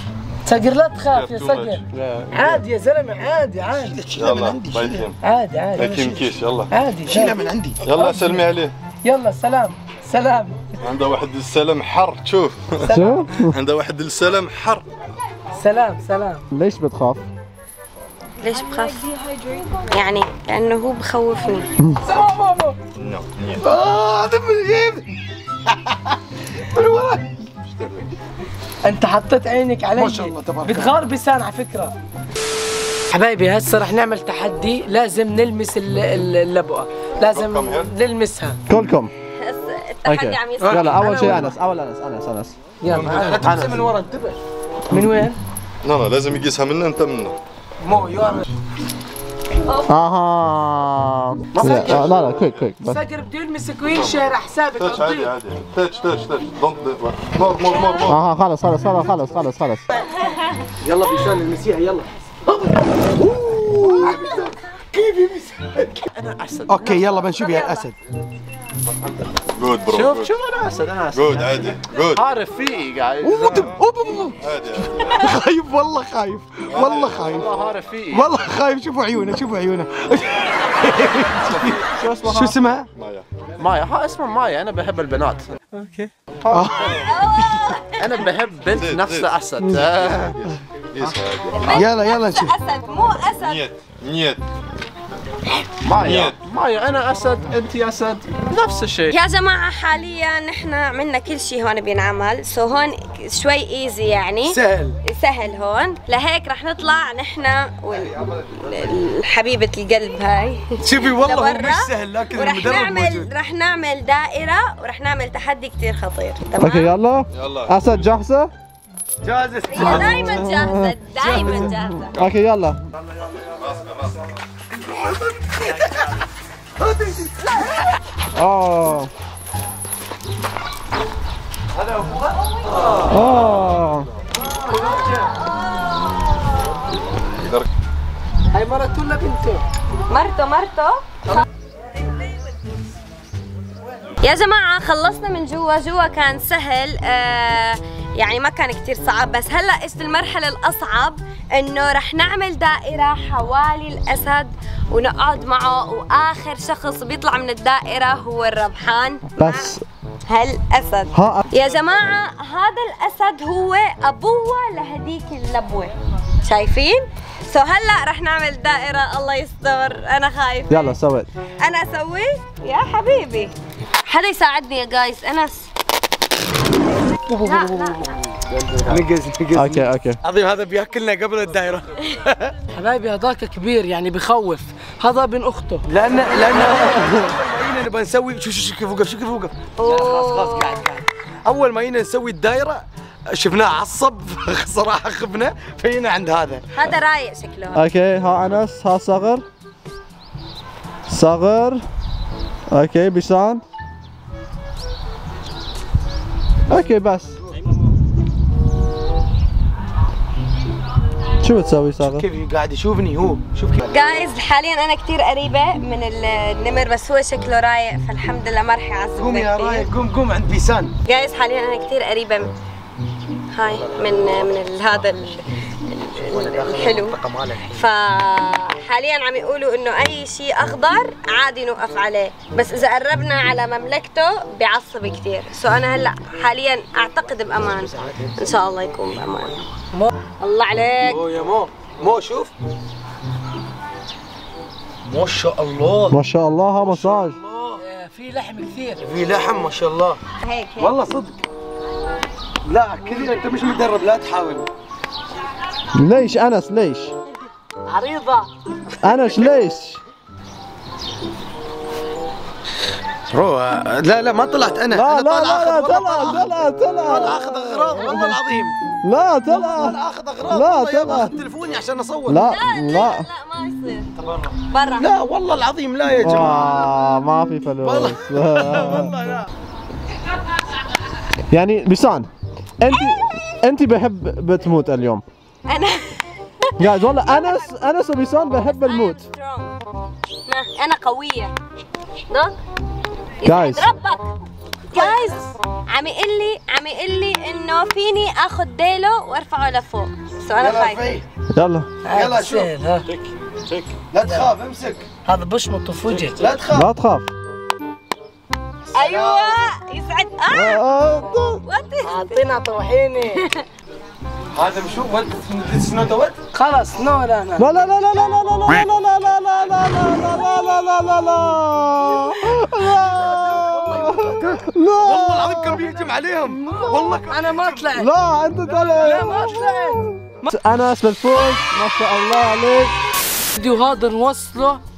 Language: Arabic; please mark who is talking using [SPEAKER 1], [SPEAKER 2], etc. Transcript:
[SPEAKER 1] صقر لا تخاف يا صقر عادي يا زلمة عادي عادي.
[SPEAKER 2] يلا بايتين.
[SPEAKER 1] عادي عادي.
[SPEAKER 2] بايتين كيس يلا.
[SPEAKER 1] عادي
[SPEAKER 3] شيلها من عندي.
[SPEAKER 2] يلا سلمي عليه.
[SPEAKER 1] يلا سلام سلام.
[SPEAKER 2] عنده واحد السلام حر شوف.
[SPEAKER 4] شو
[SPEAKER 2] عنده واحد السلام حر.
[SPEAKER 1] سلام سلام.
[SPEAKER 4] ليش بتخاف؟
[SPEAKER 5] ليش بخاف؟ يعني لأنه هو بخوفني.
[SPEAKER 1] سلام بابا
[SPEAKER 3] آه هذا من وراي
[SPEAKER 1] أنت حطيت عينك علي.
[SPEAKER 3] ما شاء الله تبارك الله.
[SPEAKER 1] بتغار بسان على فكرة. حبايبي هسه رح نعمل تحدي. لازم نلمس ال- ال- اللبقة. لازم؟ نلمسها.
[SPEAKER 4] كلكم
[SPEAKER 5] التحدي عم يصير.
[SPEAKER 4] يلا أول
[SPEAKER 1] أنا
[SPEAKER 4] شيء
[SPEAKER 1] وين؟
[SPEAKER 4] أنس أول أنس أنس أنس.
[SPEAKER 1] يلا.
[SPEAKER 3] لا تمسك من ورا انتبه.
[SPEAKER 1] من وين؟
[SPEAKER 2] لا لا لازم يقيسها منا انت منا
[SPEAKER 4] أها. لا لا لا كويك كويك بس.
[SPEAKER 1] سكر بده يلمسك وينشر حسابك
[SPEAKER 2] تاتش عادي عادي تاتش تاتش تاتش دونت مور مور مور مور
[SPEAKER 4] أها خلص خلص خلص خلص خلص خلص.
[SPEAKER 3] يلا بيسان المسيح يلا.
[SPEAKER 4] أنا أسد.
[SPEAKER 3] أوكي يلا بنشوف يا الاسد
[SPEAKER 2] جود برو
[SPEAKER 4] شوف شوف أنا اسد أنا اسد
[SPEAKER 2] جود عادي. جود
[SPEAKER 4] عارف فيه قاعد.
[SPEAKER 2] عادي.
[SPEAKER 3] خايف والله خايف. والله خايف.
[SPEAKER 4] والله عارف فيه
[SPEAKER 3] والله خايف. شوفوا عيونه شوفوا عيونه.
[SPEAKER 4] شو اسمها
[SPEAKER 3] شو اسمها؟
[SPEAKER 2] مايا.
[SPEAKER 4] مايا. ها اسمها مايا. أنا بحب البنات. أوكي. أنا بحب بنت نفسها
[SPEAKER 2] أسد.
[SPEAKER 3] يلا يلا نشوف
[SPEAKER 5] أسد مو أسد.
[SPEAKER 2] نيت نيت.
[SPEAKER 4] مايا. مايا أنا أسد انت أسد. نفس الشيء.
[SPEAKER 5] يا جماعة حاليا نحن عملنا كل شيء هون بينعمل سو هون شوي ايزي يعني.
[SPEAKER 3] سهل.
[SPEAKER 5] سهل هون. لهيك رح نطلع نحن وحبيبة القلب هاي.
[SPEAKER 3] شوفي والله هو مش سهل لكن
[SPEAKER 5] ورح
[SPEAKER 3] المدرب
[SPEAKER 5] نعمل
[SPEAKER 3] موجود.
[SPEAKER 5] رح نعمل دائرة ورح نعمل تحدي كتير خطير.
[SPEAKER 4] أوكي
[SPEAKER 5] تمام؟
[SPEAKER 4] يلا.
[SPEAKER 2] يلا.
[SPEAKER 4] أسد جاهزة؟
[SPEAKER 3] جاهزة.
[SPEAKER 5] هي دايما جاهزة دايما جاهزة.
[SPEAKER 4] أوكي يلا. آه آه
[SPEAKER 1] هاي مرته ولا بنته؟
[SPEAKER 5] مرته مرته يا جماعة خلصنا من جوا جوا كان سهل آه يعني ما كان كتير صعب بس هلأ اجت المرحلة الأصعب إنه رح نعمل دائرة حوالي الأسد ونقعد معه وآخر شخص بيطلع من الدائرة هو الربحان
[SPEAKER 4] بس.
[SPEAKER 5] هالأسد.
[SPEAKER 4] ها.
[SPEAKER 5] يا جماعة هذا الأسد هو أبوه لهديك اللبوة. شايفين؟ سو هلأ رح نعمل دائرة الله يستر. أنا خايفة.
[SPEAKER 4] يلا سويت
[SPEAKER 5] أنا أسوي؟ يا حبيبي. حدا يساعدني يا جايز أنس لا لا لا.
[SPEAKER 3] نقز نقز.
[SPEAKER 4] أوكي أوكي.
[SPEAKER 3] عظيم هذا بيأكلنا قبل الدائره
[SPEAKER 1] حبايبي هذاك كبير يعني بخوف. هذا ابن أخته.
[SPEAKER 3] لأن لأن أول ما نبغى نسوي شوف شوف كيف وقف شوف كيف وقف. خلاص خلاص قاعد قاعد. أول ما جينا نسوي الدائره شفناه عصب صراحة خفنا فينا عند هذا.
[SPEAKER 5] هذا رايق شكله.
[SPEAKER 4] أوكي ها أنس ها صغر. صغر. أوكي بيسان أوكي بس شو بتسوي صغر؟
[SPEAKER 3] كيف قاعد يشوفني هو. شوف كيف.
[SPEAKER 5] جايز حاليا أنا كتير قريبة من النمر بس هو شكله رايق فالحمد لله ما رح يعذبنا
[SPEAKER 3] قوم يا. رايق قوم قوم عند بيسان.
[SPEAKER 5] جايز حاليا أنا كثير قريبة من هاي من من هذا ال- ال- فحاليا عم يقولوا إنه أي شيء أخضر عادي نوقف عليه. بس إذا قربنا على مملكته بيعصب كثير سو أنا هلأ حاليا أعتقد بأمان. إن شاء الله يكون بأمان. الله عليك.
[SPEAKER 3] اوه يا مو. مو شوف. ما شاء الله.
[SPEAKER 4] ما شاء الله ها مساج.
[SPEAKER 1] في لحم كثير.
[SPEAKER 3] في لحم ما شاء الله.
[SPEAKER 5] هيك هيك.
[SPEAKER 3] والله صدق. لا كذا أنت مش مدرب لا تحاول.
[SPEAKER 4] ليش أنس؟ ليش؟
[SPEAKER 1] عريضة.
[SPEAKER 4] انس ليش؟
[SPEAKER 3] برو لا لا ما طلعت أنا.
[SPEAKER 4] لا
[SPEAKER 3] أنا
[SPEAKER 4] لا
[SPEAKER 3] طالع
[SPEAKER 4] لا لا طلع طلع
[SPEAKER 3] طالع.
[SPEAKER 4] طلع
[SPEAKER 3] أخذ أغراض والله العظيم.
[SPEAKER 4] لا طلع.
[SPEAKER 3] طالع أخذ أغراض
[SPEAKER 4] لا، طلع.
[SPEAKER 3] أخذ تليفوني عشان أصور.
[SPEAKER 4] لا
[SPEAKER 5] لا
[SPEAKER 4] لا.
[SPEAKER 5] لا ما يصير. برا.
[SPEAKER 3] لا والله العظيم لا يا جماعة.
[SPEAKER 4] آه ما في فلوس.
[SPEAKER 3] والله. لا.
[SPEAKER 4] يعني بيسان أنت أنت بحب بتموت اليوم.
[SPEAKER 5] أنا
[SPEAKER 4] جايز والله انس أنس وبيسان بحب الموت.
[SPEAKER 5] أنا قوية. ده
[SPEAKER 4] جايز
[SPEAKER 5] ربك جايز عم يقول لي عم يقول لي إنه فيني آخذ ديله وأرفعه لفوق. سو أنا
[SPEAKER 3] رفيع
[SPEAKER 4] يلا.
[SPEAKER 3] يلا شوف.
[SPEAKER 1] سهل، ها.
[SPEAKER 3] لا تخاف امسك.
[SPEAKER 1] هذا بشمط في وجهك
[SPEAKER 3] لا تخاف.
[SPEAKER 4] لا تخاف.
[SPEAKER 5] أيوه يسعد آه.
[SPEAKER 4] آه،
[SPEAKER 5] وات
[SPEAKER 1] أعطينا طوحيني.
[SPEAKER 3] هذا مشو وات ذيس نوت وات
[SPEAKER 1] خلاص نور أنا
[SPEAKER 4] لا لا لا لا لا لا لا لا لا لا لا لا لا لا لا لا لا
[SPEAKER 3] والله العظيم كان بيهجم عليهم والله
[SPEAKER 1] أنا ما طلعت
[SPEAKER 4] لا انت
[SPEAKER 1] لا
[SPEAKER 4] طلع
[SPEAKER 1] ما طلعت
[SPEAKER 4] انس بالفوز ما شاء الله عليك
[SPEAKER 1] الفيديو هذا نوصله